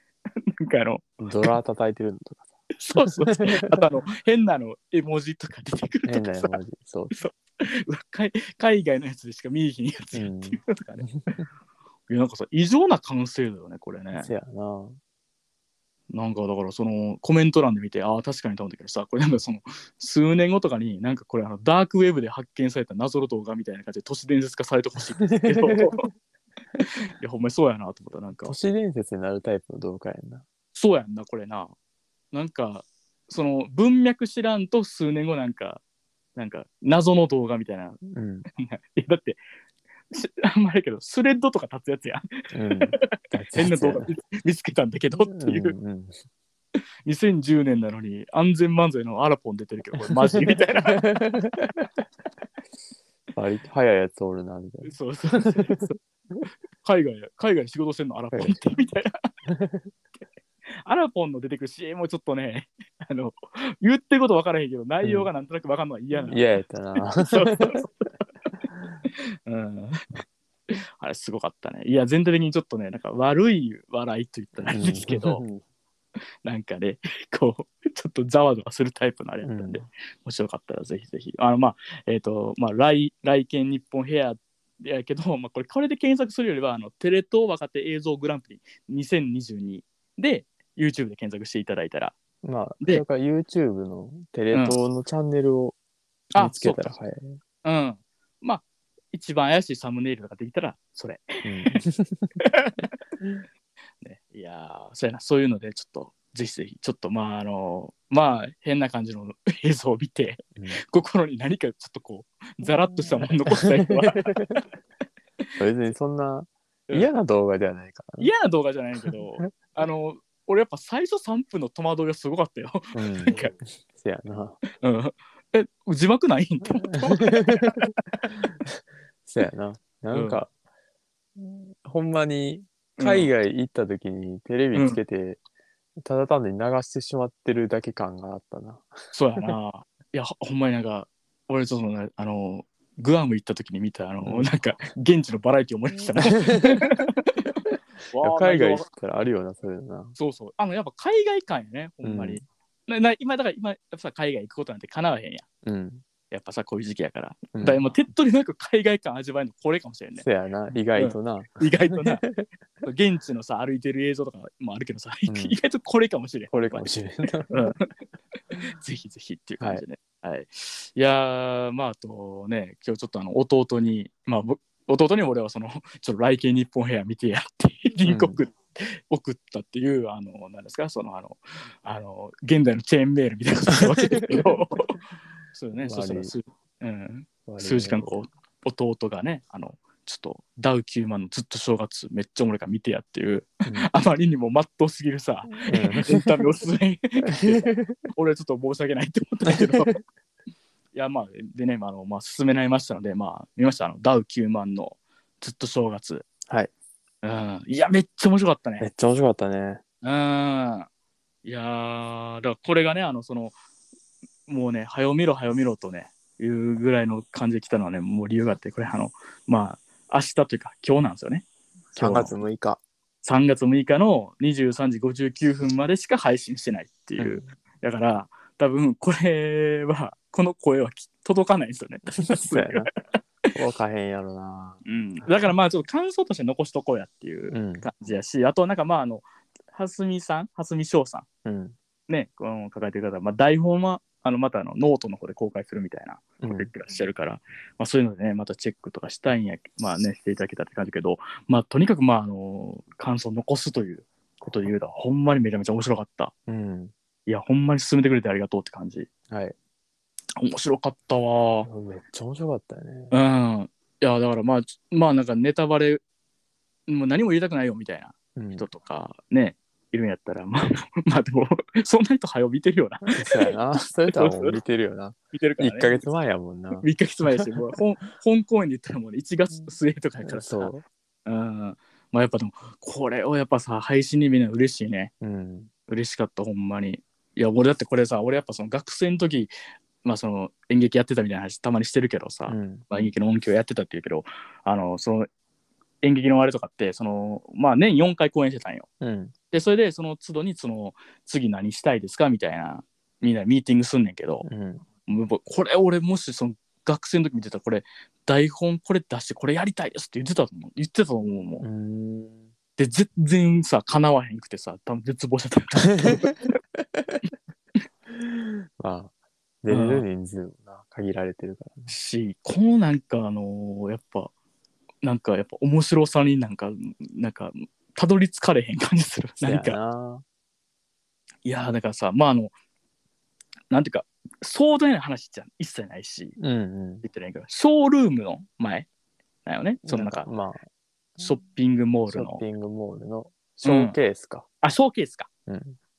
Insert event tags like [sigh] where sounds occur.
[laughs] なんかあのドラ叩いてるのとかさ。そう [laughs] そうそう。あとあの、変なの絵文字とか出てくると変だかよさ、、マジ。そう。海海外のやつでしか見えへんやつうやっ [laughs] ん。ていうのとかね。いやなんかさ、異常な完成度よね、これね。せやな。なんかだから、そのコメント欄で見て、ああ、確かにと思ったけどさ、これなんかその、数年後とかに、なんかこれあの、ダークウェブで発見された謎の動画みたいな感じで、都市伝説化されてほしいんですけ [laughs] ど。いや、ほんまにそうやなと思った、なんか都。市伝説になるタイプの動画やんな。そうやんなこれななんかその文脈知らんと数年後なんかなんか謎の動画みたいなうん。いやだってし [laughs] あんまりやけどスレッドとか立つやつやんうん。 [laughs] 変な動画見見つけたんだけどっていう、んん2010年なのに安全漫才のアラポン出てるけどこれマジ [laughs] みたいな割と早いやつおるな、みたいそうそうそう海外で海外で仕事してんのアラポンってみたいなアラポンの出てくる CM もちょっとねあの言ってること分からへんけど内容がなんとなく分かんのは嫌なな。嫌やったな。そうそうそううんあれすごかったね。いや、全体的にちょっとね、なんか悪い笑いと言ったらあれ [laughs] ですけど、うん。なんかね、 [laughs] こう、ちょっとざわざわするタイプのあれだったんで、面白かったらぜひぜひ。あの、まあ、えっ、と、まあ来、来県日本ヘアやけど、 [laughs] まあ、これこれで検索するよりはあのテレ東若手映像グランプリ2022で YouTube で検索していただいたらまあ、でだから YouTube のテレ東のチャンネルをあ見つけたら早い。うん。まあ、一番怪しいサムネイルとかできたら、それ。 [laughs] ね、いやーそうやな、そういうので、ちょっと、ぜひぜひ、ちょっと、まあ、あのまあ、変な感じの [laughs] 映像を見て、うん心に何かちょっとこう、ザラッとしたもの残したりとか、別にそんなうん嫌な動画ではないからね。嫌な動画じゃないけ [laughs] ど、あの、俺やっぱ最初3分の戸惑いがすごかったよ。 [laughs] うんかせや [laughs] な。うん。え、字幕ないんって思った。せやな。なんか、ほんまに海外行った時にテレビつけて、ただ単に流してしまってるだけ感があったな。そうや [laughs] な。いや、ほほんまになんか、俺ちょっとな、あの、グアム行った時に見た、あの、うんなんか、現地のバラエティ思い出したな。わあ [laughs] 海外なん行っかたらあるよな、そういうのな。そうそう。あの、やっぱ海外感やね、ほんまうにん。なな今、だから今、やっぱさ、海外行くことなんて叶わへんやん。うん。やっぱさ、こういう時期やから。うだんからもう手っ取りなく海外感味わえるのこれかもしれんね。せやな、意外とな。意外とな。 [laughs] 現地のさ、歩いてる映像とかもあるけどさ、う [laughs] ん意外とこれかもしれん。これかもしれんな。 [laughs] ぜひぜひっていう感じでね。はい。い、やー、まあ、あとね、今日ちょっとあの弟に、まあ、ぼ弟に俺はその、 [laughs] ちょっと来県日本ヘア見てやって、リンク送っ送ったっていう、あの、なんですか、その、あの、あの、現代のチェーンメールみたいなことするわけですけ [laughs] ど、そうね、そしたらす、うん、数時間後、弟がね、あの、ちょっとダウ9万のずっと正月めっちゃおもろいから見てやっていう、うん [laughs] あまりにもまっとうすぎるさ、エンタメおすすめ俺ちょっと申し訳ないって思ったけ [laughs] どいやまあでね、まああのまあ、進められましたのでまあ見ましたあのダウ9万のずっと正月はいうんいやめっちゃ面白かっためねっちゃ面白かったね。うんいやーだからこれがねあのそのもうね早見ろ早見ろとねいうぐらいの感じで来たのはねもう理由があってこれあのまあ明日というか今日なんですよね今3日月6日。 3月6日の23時59分までしか配信してないっていう、だから多分これはこの声はき届かないんですよね [laughs] そうやな。分かへんやろな。うん、だからまあちょっと感想として残しとこうやっていううん。感じやしあとはなんかまああの蓮見さん蓮見翔さうん。んねこの抱えてる方、まあ、台本はあのまたあのノートの方で公開するみたいなうこと言っんてらっしゃるから、まあ、そういうのでねまたチェックとかしたいんやまあねしていただけたって感じだけどまあとにかくまああの感想を残すということで言うとほんまにめちゃめちゃ面白かったうん。いやほんまに進めてくれてありがとうって感じはい。面白かったわーめっちゃ面白かったよね。うん。いや、だからまあ、ちまあなんかネタバレ、もう何も言いたくないよみたいなうん。人とかね、いるんやったら、まあ、 [laughs] まあでも、そんな人早う見てるよな。そうやな。そういう人はもう見てるよな。見てるから、ね。 1ヶ月前やもんな。一ヶ月前やし、 [laughs] もう本本公演で言ったらもうね1月末とかやからさ。そう。うん。まあやっぱでも、これをやっぱさ、配信に見るのは嬉しいね。うん。嬉しかった、ほんまに。いや、俺だってこれさ、俺やっぱその学生の時、まあその演劇やってたみたいな話たまにしてるけどさ、うん。まあ、演劇の音響やってたっていうけどあのその演劇のあれとかってその、まあ、年4回公演してたんようん。でそれでその都度にその次何したいですかみたいなみんなでミーティングすんねんけど、うん。もうこれ俺もしその学生の時見てたらこれ台本これ出してこれやりたいですって言ってたと思う言ってたと思うもん、うん。で全然さ叶わへんくてさ多分絶望してたまあ、出れる人数もな、限られてるかしこのなんかあのーやっぱなんかやっぱ面白さになんかなんかたどり着かれへん感じ [laughs] するら。何かせやな。いやーだからさまああのなんていうか壮大な話じゃ一切ないしうん言ってないけどショールームの前だよねうん。そのなんかまあ、ショッピングモーシルョッのピングモールのショーケースか。あショーケースかうん。